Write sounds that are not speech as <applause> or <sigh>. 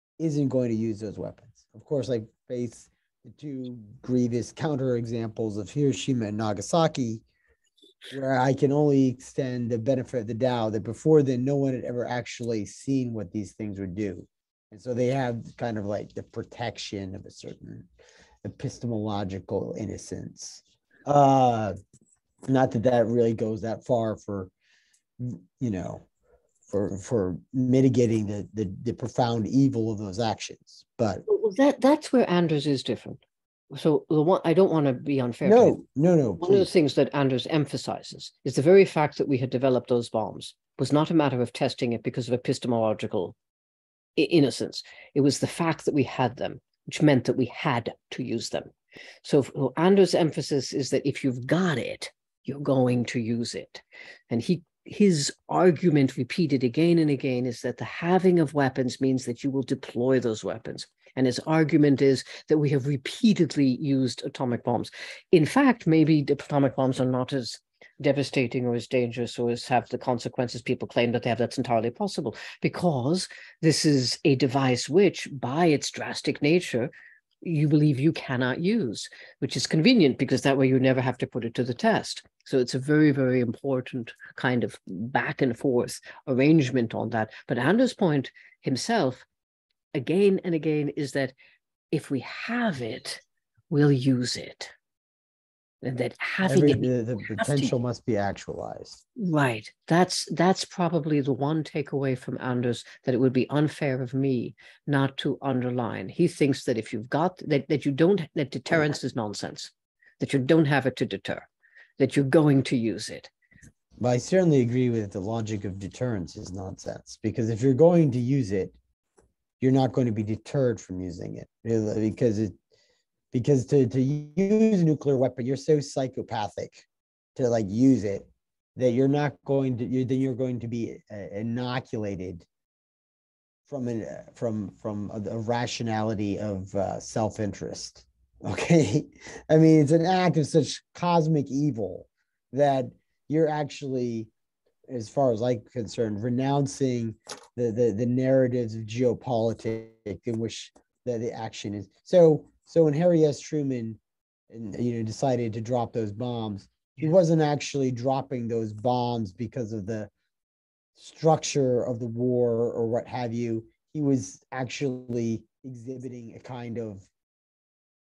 isn't going to use those weapons. Of course, I face the two grievous counterexamples of Hiroshima and Nagasaki, where I can only extend the benefit of the doubt that before then, no one had ever actually seen what these things would do. And so they have kind of like the protection of a certain epistemological innocence. Uh, not that that really goes that far for, you know, for for mitigating the, the the profound evil of those actions. But Well, that that's where Anders is different. So the one I don't want to be unfair. no, no, no. One of the things that Anders emphasizes is the very fact that we had developed those bombs was not a matter of testing it because of epistemological innocence. It was the fact that we had them, which meant that we had to use them. So so Anders' emphasis is that if you've got it, you're going to use it. And he his argument repeated again and again is that the having of weapons means that you will deploy those weapons. And his argument is that we have repeatedly used atomic bombs. In fact, maybe the atomic bombs are not as devastating or as dangerous or as have the consequences people claim that they have. That's entirely possible because this is a device which, by its drastic nature, you believe you cannot use, which is convenient because that way you never have to put it to the test. So it's a very, very important kind of back and forth arrangement on that. But Anders' point himself, again and again, is that if we have it, we'll use it. And that having Every, it the, the have to potential must be actualized. Right. That's that's probably the one takeaway from Anders that it would be unfair of me not to underline. He thinks that if you've got that that you don't that deterrence is nonsense, that you don't have it to deter, that you're going to use it. But I certainly agree with the logic of deterrence is nonsense because if you're going to use it, you're not going to be deterred from using it because it because to, to use a nuclear weapon, you're so psychopathic to like use it that you're not going to you then you're going to be uh, inoculated from an uh, from from a, a rationality of uh, self-interest <laughs> okay? I mean it's an act of such cosmic evil that you're actually as far as i'm concerned renouncing the the, the narratives of geopolitics in which the, the action is. So so when harry s. Truman and you know decided to drop those bombs he wasn't actually dropping those bombs because of the structure of the war or what have you. He was actually exhibiting a kind of